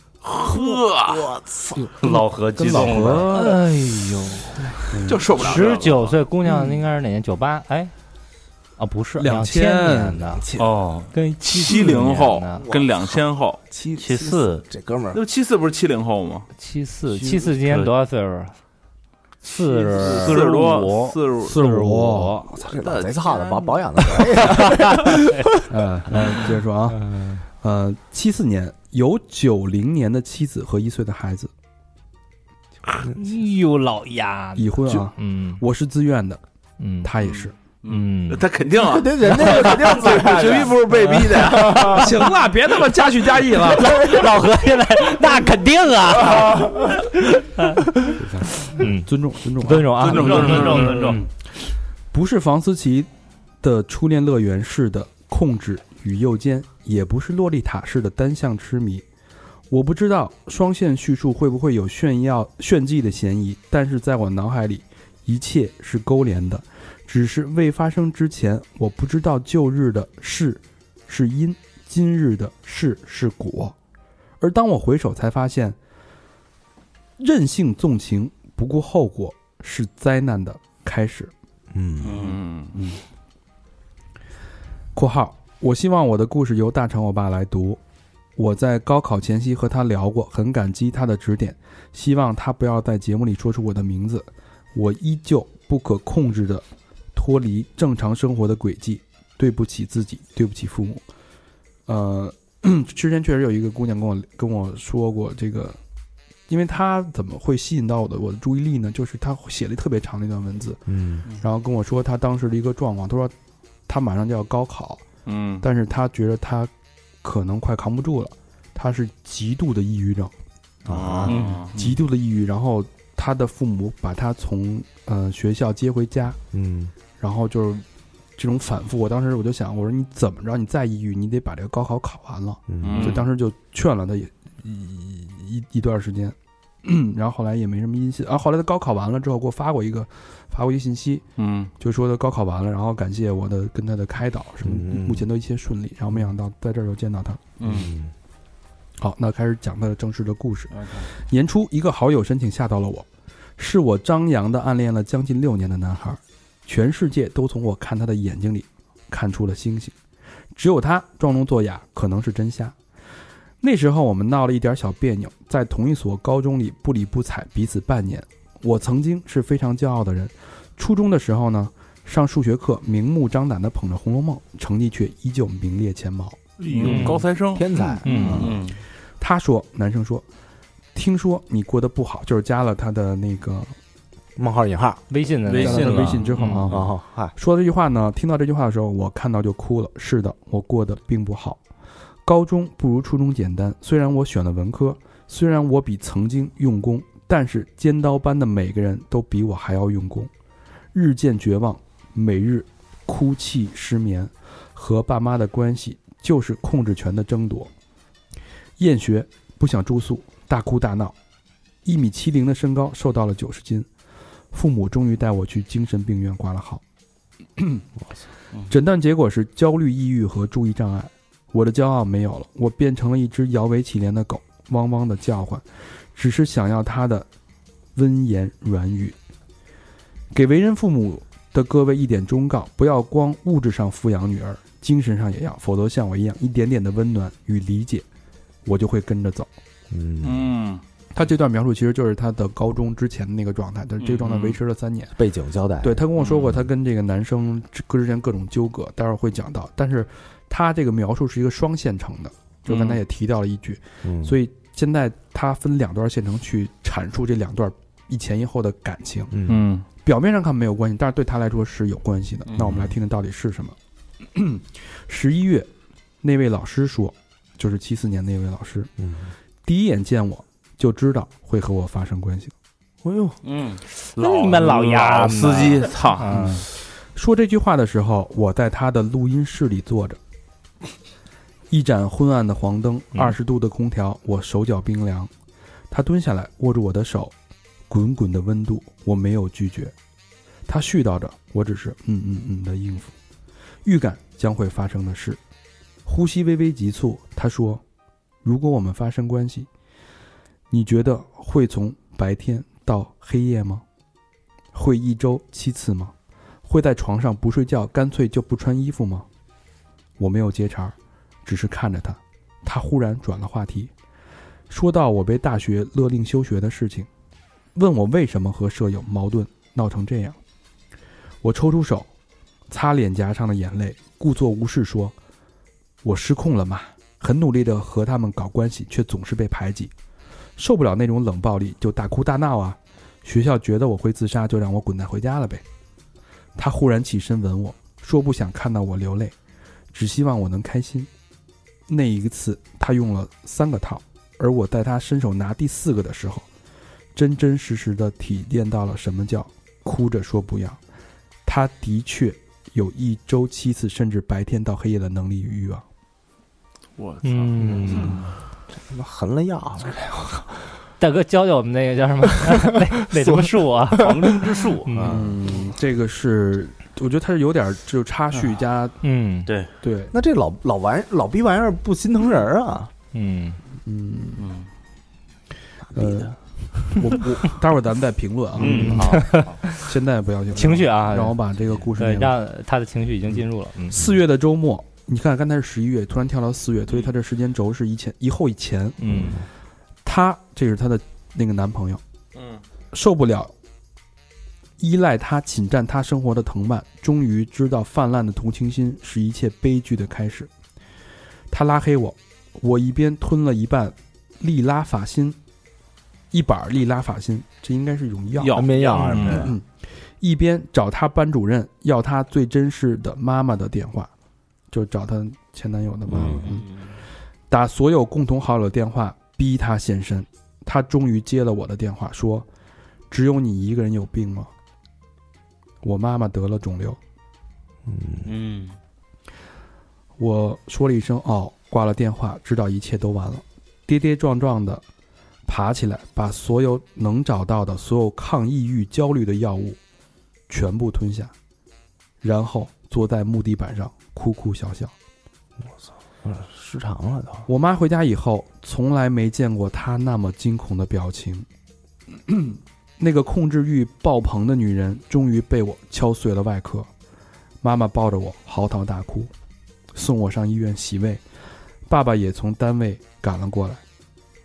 嗯老何激跟老动了，何哎呦，嗯就受不了这个十九岁姑娘应该是哪年？九八？哎，啊，不是，两2000年的，哦，跟七零后跟两千后，七七，四这哥们儿那七四不是七零后吗？七四七四今年多少岁数？四十四十多，五四十四十五，五，操，这老贼操的，保保养的 可以，呃，来接着说啊，嗯呃，七四年有九零年的妻子和一岁的孩子，哎呦老鸭，已婚啊，嗯我是自愿的，嗯他也是。嗯，他肯定啊，这人家肯定自然绝 逼不是被逼的呀。 行了，别他妈加许加意了。老何现 在那肯定啊，嗯，尊重，尊重、啊，尊重啊， 尊重尊重尊重嗯不是房思琪的初恋乐园式的控制与诱奸，也不是洛丽塔式的单向痴迷。我不知道双线叙述会不会有炫耀炫技的嫌疑，但是在我脑海里，一切是勾连的，只是未发生之前，我不知道旧日的是是因，今日的是是果。而当我回首，才发现，任性纵情不顾后果是灾难的开始。嗯，嗯， （括号）我希望我的故事由大长我爸来读。我在高考前夕和他聊过，很感激他的指点，希望他不要在节目里说出我的名字。我依旧不可控制的脱离正常生活的轨迹，对不起自己，对不起父母。呃，之前确实有一个姑娘跟我跟我说过这个，因为她怎么会吸引到我的我的注意力呢？就是她写了特别长的一段文字，嗯，然后跟我说她当时的一个状况，她说她马上就要高考，嗯，但是他觉得他可能快扛不住了，他是极度的抑郁症，啊，嗯极度的抑郁，然后他的父母把他从呃学校接回家，嗯，然后就是这种反复，我当时我就想，我说你怎么着，你再抑郁，你得把这个高考考完了，嗯所以当时就劝了他一一一一段时间。 然后后来也没什么音信，啊然、后后来他高考完了之后，给我发过一个发过一个信息，嗯，就说他高考完了，然后感谢我的跟他的开导什么，嗯目前都一切顺利。然后没想到在这儿又见到他，嗯，好，那开始讲他的正式的故事。年初，一个好友申请吓到了我，是我张扬的暗恋了将近六年的男孩，全世界都从我看他的眼睛里看出了星星，只有他装聋作哑，可能是真瞎。那时候我们闹了一点小别扭，在同一所高中里不理不睬彼此半年。我曾经是非常骄傲的人，初中的时候呢，上数学课明目张胆地捧着《红楼梦》，成绩却依旧名列前茅。嗯高材生，天才，嗯嗯他说，男生说，听说你过得不好，就是加了他的那个冒号引号，微信的那微加个了信他了的嗯微信之后啊，然后嗨，说这句话呢，听到这句话的时候，我看到就哭了。是的，我过得并不好，高中不如初中简单。虽然我选了文科，虽然我比曾经用功，但是尖刀班的每个人都比我还要用功，日渐绝望，每日哭泣失眠，和爸妈的关系就是控制权的争夺。厌学，不想住宿，大哭大闹，一米七零的身高瘦到了九十斤，父母终于带我去精神病院挂了号。诊断结果是焦虑、抑郁和注意障碍。我的骄傲没有了，我变成了一只摇尾乞怜的狗，汪汪的叫唤，只是想要它的温言软语。给为人父母的各位一点忠告：不要光物质上抚养女儿，精神上也要，否则像我一样，一点点的温暖与理解，我就会跟着走。嗯，嗯，他这段描述其实就是他的高中之前的那个状态，但是这个状态维持了三年。背景交代，对他跟我说过，他跟这个男生之之间各种纠葛，待会儿会讲到。但是他这个描述是一个双线程的，就刚才也提到了一句，嗯，所以以现在他分两段线程去阐述这两段一前一后的感情，嗯嗯表面上看没有关系，但是对他来说是有关系的嗯。那我们来听听到底是什么。十一月，那位老师说，就是七四年那位老师，嗯，第一眼见我就知道会和我发生关系。哎呦，嗯，你们老老鸭子司机，操，啊，说这句话的时候，我在他的录音室里坐着，一盏昏暗的黄灯，嗯二十度的空调，我手脚冰凉。他蹲下来握住我的手，滚滚的温度，我没有拒绝。他絮叨着，我只是嗯嗯嗯的应付。预感将会发生的事，呼吸微微急促。他说：“如果我们发生关系，你觉得会从白天到黑夜吗？会一周七次吗？”会在床上不睡觉，干脆就不穿衣服吗？我没有接茬儿，只是看着他。他忽然转了话题，说到我被大学勒令休学的事情，问我为什么和舍友矛盾闹成这样。我抽出手，擦脸颊上的眼泪，故作无事说：“我失控了嘛，很努力的和他们搞关系，却总是被排挤，受不了那种冷暴力就大哭大闹啊。学校觉得我会自杀，就让我滚蛋回家了呗。”他忽然起身吻我，说不想看到我流泪，只希望我能开心。那一次，他用了三个套，而我在他伸手拿第四个的时候，真真实实的体验到了什么叫哭着说不要。他的确有一周七次，甚至白天到黑夜的能力与欲望。我操，嗯，他妈狠了药，啊大哥教教我们那个叫什么 那那什么术啊？，黄金之术嗯嗯，这个是，我觉得他是有点就插叙加嗯对，对，那这老老玩老逼玩意儿不心疼人儿啊，嗯嗯，嗯，呃，我我待会儿咱们再评论啊，嗯好，现在不要紧，情绪啊让我把这个故事对，念完。让他的情绪已经进入了，嗯，四月的周末，你看刚才是十一月，突然跳到四月，所以他这时间轴是一前一后一前。嗯她这是她的那个男朋友，嗯受不了依赖他、侵占他生活的藤蔓，终于知道泛滥的同情心是一切悲剧的开始。他拉黑我，我一边吞了一半利拉法辛，一板利拉法辛，这应该是一种药，安眠药啊什么的，嗯一边找他班主任要他最真实的妈妈的电话，就找他前男友的妈妈，嗯打所有共同好友的电话逼他现身。他终于接了我的电话，说：“只有你一个人有病吗？我妈妈得了肿瘤。嗯，”我说了一声“哦”，挂了电话，知道一切都完了，跌跌撞撞的爬起来，把所有能找到的所有抗抑郁、焦虑的药物全部吞下，然后坐在木地板上哭哭笑笑。失常了都，我妈回家以后，从来没见过她那么惊恐的表情。 那个控制欲爆棚的女人，终于被我敲碎了外壳。妈妈抱着我嚎啕大哭，送我上医院洗胃。爸爸也从单位赶了过来，